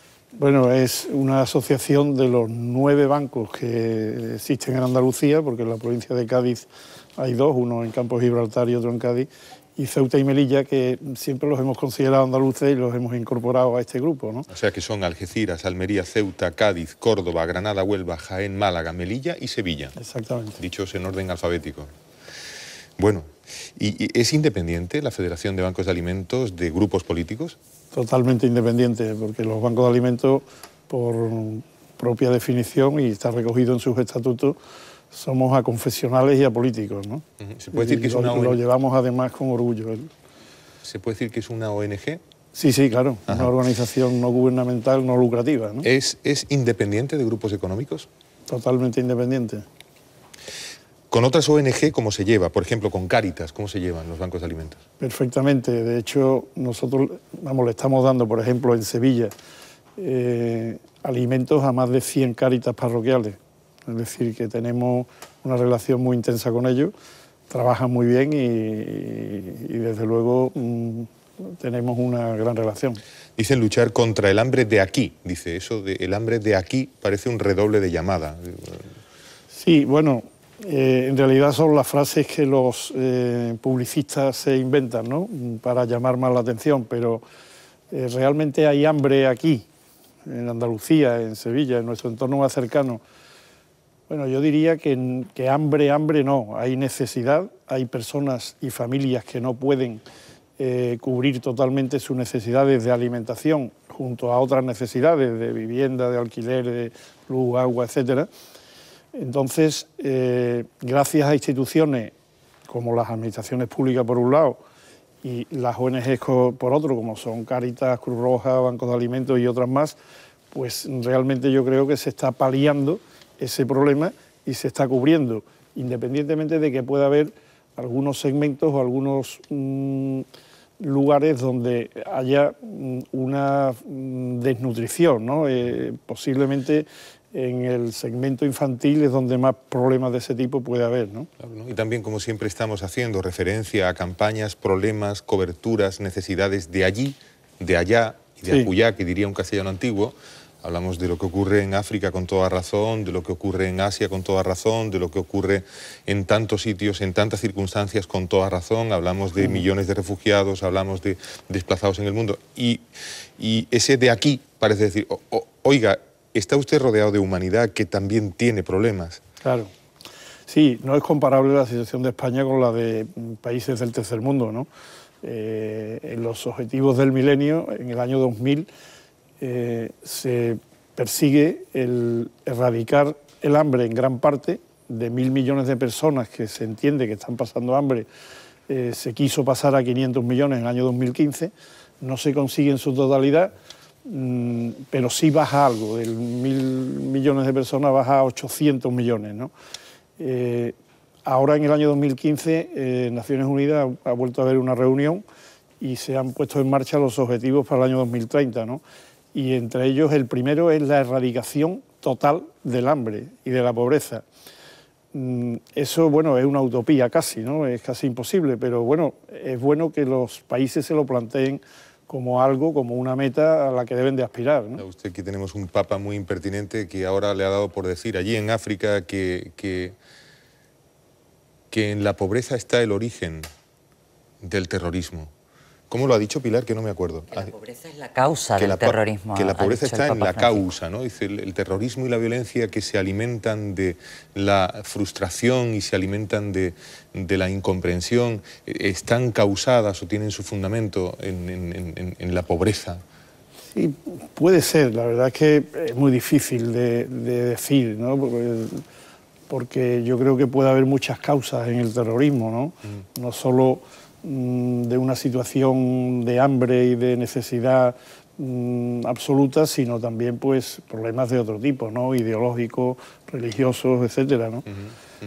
Bueno, es una asociación de los nueve bancos que existen en Andalucía, porque en la provincia de Cádiz hay dos, uno en Campos Gibraltar y otro en Cádiz, y Ceuta y Melilla, que siempre los hemos considerado andaluces y los hemos incorporado a este grupo. ¿no? O sea que son Algeciras, Almería, Ceuta, Cádiz, Córdoba, Granada, Huelva, Jaén, Málaga, Melilla y Sevilla, Exactamente. dichos en orden alfabético. Bueno, ¿y es independiente la Federación de Bancos de Alimentos de grupos políticos? Totalmente independiente, porque los bancos de alimentos, por propia definición, y está recogido en sus estatutos, somos a confesionales y a políticos. ¿no? ¿Se puede decir Y que es lo, una lo ONG? llevamos además con orgullo. ¿Se puede decir que es una ONG? Sí, sí, claro, Ajá. una organización no gubernamental, no lucrativa, ¿no? ¿Es, ¿Es independiente de grupos económicos? totalmente independiente. Con otras ONG, ¿cómo se lleva? Por ejemplo, con Cáritas, ¿cómo se llevan los bancos de alimentos? Perfectamente. De hecho, nosotros vamos, le estamos dando, por ejemplo, en Sevilla, eh, alimentos a más de 100 cáritas parroquiales. Es decir, que tenemos una relación muy intensa con ellos, trabajan muy bien y, y, desde luego mm, tenemos una gran relación. Dicen luchar contra el hambre de aquí. Dice, eso de el hambre de aquí parece un redoble de llamada. Sí, bueno, eh, en realidad son las frases que los eh, publicistas se inventan, ¿no? Para llamar más la atención, pero eh, realmente hay hambre aquí, en Andalucía, en Sevilla, en nuestro entorno más cercano. Bueno, yo diría que, que hambre, hambre no, hay necesidad, hay personas y familias que no pueden eh, cubrir totalmente sus necesidades de alimentación junto a otras necesidades de vivienda, de alquiler, de luz, agua, etcétera. Entonces, eh, gracias a instituciones como las administraciones públicas por un lado y las ONGs por otro, como son Caritas, Cruz Roja, Bancos de Alimentos y otras más, pues realmente yo creo que se está paliando ese problema y se está cubriendo, independientemente de que pueda haber algunos segmentos o algunos mm, lugares donde haya mm, una mm, desnutrición, ¿no? Eh, posiblemente en el segmento infantil es donde más problemas de ese tipo puede haber, ¿no? Claro, ¿no? Y también, como siempre estamos haciendo, referencia a campañas, problemas, coberturas, necesidades de allí, de allá y de Sí. acullá, que diría un castellano antiguo. Hablamos de lo que ocurre en África con toda razón, de lo que ocurre en Asia con toda razón, de lo que ocurre en tantos sitios, en tantas circunstancias con toda razón. Hablamos de millones de refugiados, hablamos de desplazados en el mundo. Y, ese de aquí parece decir, "O- o- oiga, está usted rodeado de humanidad que también tiene problemas. Claro. Sí, no es comparable la situación de España con la de países del tercer mundo, ¿no? Eh, en los objetivos del milenio, en el año 2000, eh, se persigue el erradicar el hambre en gran parte de mil millones de personas que se entiende que están pasando hambre. eh, se quiso pasar a 500 millones en el año 2015, no se consigue en su totalidad, mm, pero sí baja algo, de mil millones de personas baja a 800 millones. ¿no? Eh, ahora en el año 2015 eh, Naciones Unidas ha vuelto a haber una reunión y se han puesto en marcha los objetivos para el año 2030. ¿no? Y entre ellos el primero es la erradicación total del hambre y de la pobreza. Mm, Eso, bueno, es una utopía casi, ¿no? Es casi imposible, pero bueno, es bueno que los países se lo planteen como algo, como una meta a la que deben de aspirar, ¿no? Usted que tenemos un papa muy impertinente que ahora le ha dado por decir allí en África que, que en la pobreza está el origen del terrorismo. ¿Cómo lo ha dicho Pilar? Que no me acuerdo. Que la Ah, pobreza es la causa que del la terrorismo. Que la pobreza está en la Francisco. causa, ¿no? Dice, el, el terrorismo y la violencia que se alimentan de la frustración y se alimentan de, de la incomprensión, eh, están causadas o tienen su fundamento en, en- en- en- en la pobreza. Sí, puede ser, la verdad es que es muy difícil de, de decir, ¿no? Porque, porque yo creo que puede haber muchas causas en el terrorismo, ¿no? No solo mm, de una situación de hambre y de necesidad mm, absoluta, sino también pues problemas de otro tipo, ¿no? Ideológicos, religiosos, etcétera, ¿no?